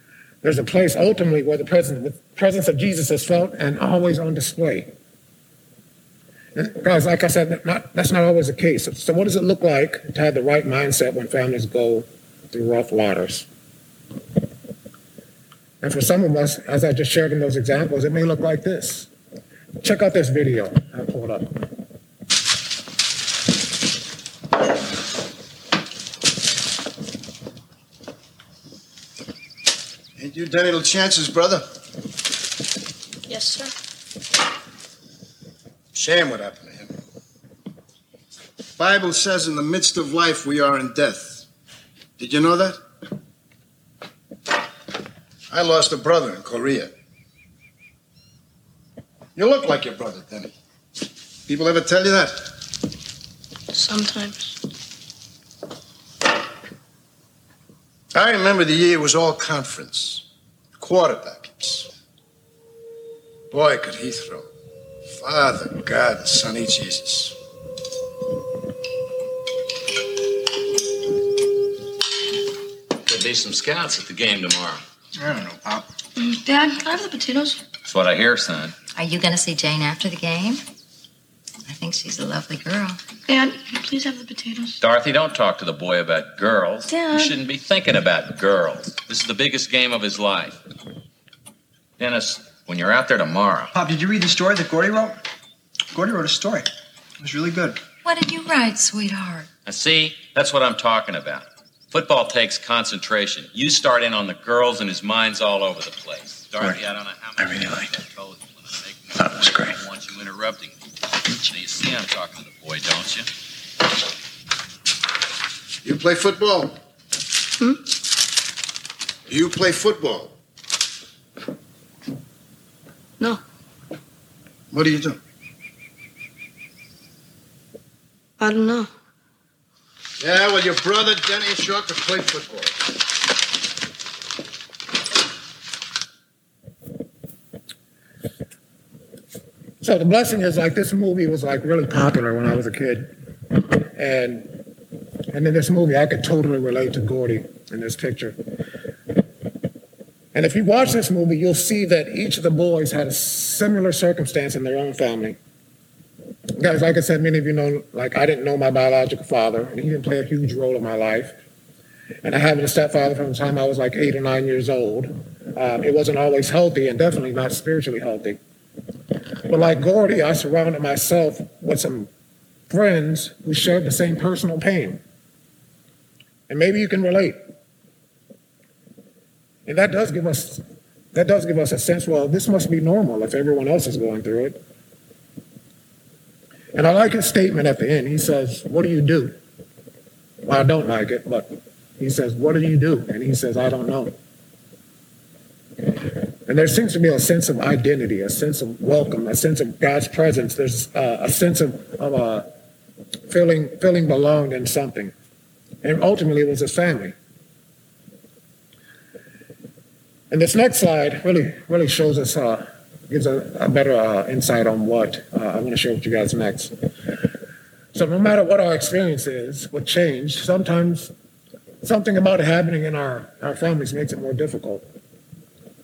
There's a place ultimately where the presence, the presence of Jesus is felt and always on display. And guys, like I said, not, that's not always the case. So, what does it look like to have the right mindset when families go through rough waters? And for some of us, as I just shared in those examples, it may look like this. Check out this video I pulled up. You done little chances, brother? Yes, sir. Shame what happened to him. Bible says in the midst of life we are in death. Did you know that? I lost a brother in Korea. You look like your brother, Denny. People ever tell you that? Sometimes. I remember the year was all conference. Quarterbacks. Boy, could he throw. Father, God, Sonny Jesus. There'll be some scouts at the game tomorrow. I don't know, Pop. Mm, Dad, can I have the potatoes? That's what I hear, son. Are you going to see Jane after the game? I think she's a lovely girl. Dad, can you please have the potatoes? Dorothy, don't talk to the boy about girls. Dad. You shouldn't be thinking about girls. This is the biggest game of his life. Dennis, when you're out there tomorrow, Pop, did you read the story that Gordie wrote? Gordie wrote a story. It was really good. What did you write, sweetheart? now see, that's what I'm talking about. Football takes concentration. You start in on the girls, and his mind's all over the place. Dorothy, I don't know how much I really liked it. I told you when I make Thought it was great. I don't want you interrupting me. Now, you see, I'm talking to the boy, don't you? You play football? Hmm? You play football? No. What do you do? I don't know. Yeah, well, your brother Denny Short could play football. So the blessing is like this movie was like really popular when I was a kid, and and in this movie I could totally relate to Gordie in this picture. And if you watch this movie, you'll see that each of the boys had a similar circumstance in their own family. Guys, like I said, many of you know, like I didn't know my biological father, and he didn't play a huge role in my life. And I had a stepfather from the time I was like eight or nine years old. Um, it wasn't always healthy, and definitely not spiritually healthy. But like Gordie, I surrounded myself with some friends who shared the same personal pain. And maybe you can relate. And that does give us that does give us a sense, well, this must be normal if everyone else is going through it. And I like his statement at the end. He says, What do you do? Well, I don't like it, but he says, What do you do? And he says, I don't know. And there seems to be a sense of identity, a sense of welcome, a sense of God's presence. There's uh, a sense of, of uh, feeling, feeling belonged in something. And ultimately, it was his family. And this next slide really, really shows us, uh, gives a, a better uh, insight on what uh, I'm going to share with you guys next. So, no matter what our experience is with change, sometimes something about it happening in our, our families makes it more difficult.